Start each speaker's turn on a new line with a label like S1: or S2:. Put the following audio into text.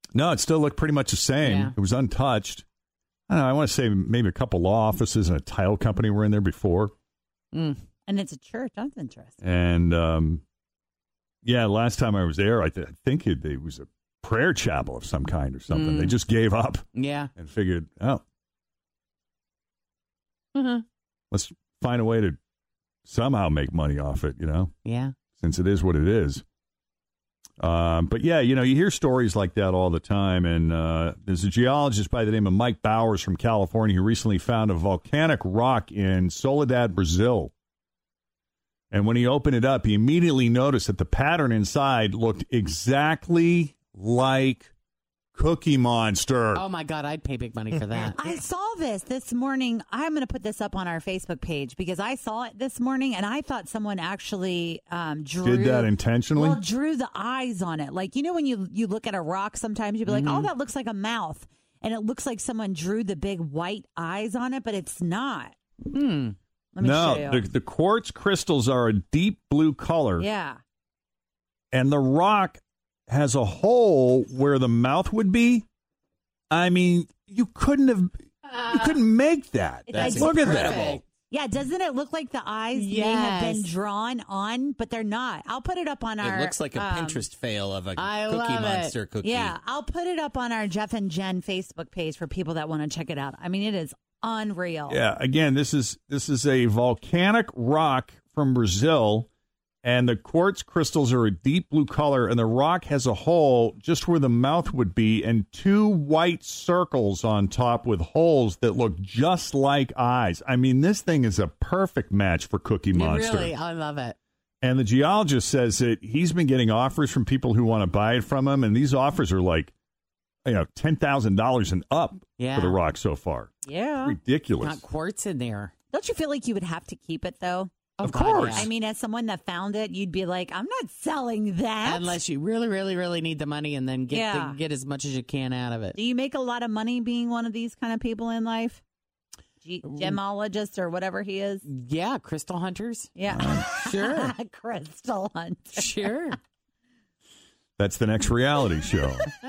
S1: no, it still looked pretty much the same.
S2: Yeah.
S1: It was untouched. I don't know. I want to say maybe a couple law offices and a tile company were in there before,
S2: Mm.
S3: And it's a church. That's interesting.
S1: and um, yeah, last time I was there, I, th- I think it, it was a prayer chapel of some kind or something.
S2: Mm.
S1: They just gave up
S2: Yeah.
S1: and figured, oh,
S2: Uh-huh.
S1: let's find a way to somehow make money off it. You know.
S2: Yeah.
S1: Since it is what it is. Um, but yeah, you know, you hear stories like that all the time. And uh, there's a geologist by the name of Mike Bowers from California who recently found a volcanic rock in Soledad, Brazil. And when he opened it up, he immediately noticed that the pattern inside looked exactly like Cookie Monster.
S2: Oh my God, I'd pay big money for that.
S3: I saw this this morning. I'm going to put this up on our Facebook page because I saw it this morning and I thought someone actually um, drew
S1: Did that intentionally?
S3: Well, drew the eyes on it. Like you know when you you look at a rock, sometimes you'd be like,
S1: Mm-hmm.
S3: "Oh, that looks like a mouth," and it looks like someone drew the big white eyes on it, but it's not.
S2: Hmm.
S3: Let me
S1: no,
S3: show you.
S1: the, the quartz crystals are a deep blue color.
S3: yeah.
S1: and the rock has a hole where the mouth would be. I mean, you couldn't have, you couldn't make that.
S3: That's
S1: Look at that.
S3: Yeah, doesn't it look like the eyes may have been drawn on, but they're not? I'll put it up on our.
S4: It looks like a
S3: um,
S4: Pinterest fail of a
S2: I
S4: Cookie
S2: love it.
S4: Monster cookie.
S3: Yeah, I'll put it up on our Jeff and Jen Facebook page for people that want to check it out. I mean, it is unreal.
S1: Yeah. Again, this is this is a volcanic rock from Brazil, and the quartz crystals are a deep blue color, and the rock has a hole just where the mouth would be, and two white circles on top with holes that look just like eyes. I mean, this thing is a perfect match for Cookie Monster.
S2: Really, I love it.
S1: And the geologist says that he's been getting offers from people who want to buy it from him, and these offers are like, you know, ten thousand dollars and up
S2: Yeah.
S1: for the rock so far.
S3: Yeah.
S1: Ridiculous.
S2: Got quartz in there.
S3: Don't you feel like you would have to keep it though?
S1: Of
S2: God,
S1: course.
S2: yeah.
S3: I mean, as someone that found it, you'd be like, I'm not selling that.
S2: Unless you really, really, really need the money, and then get
S3: Yeah.
S2: the, get as much as you can out of it.
S3: Do you make a lot of money being one of these kind of people in life? Ge- mm. gemologist or whatever he is?
S2: Yeah, crystal hunters.
S3: Yeah.
S2: Sure.
S3: Crystal Hunt.
S2: Sure.
S1: That's the next reality show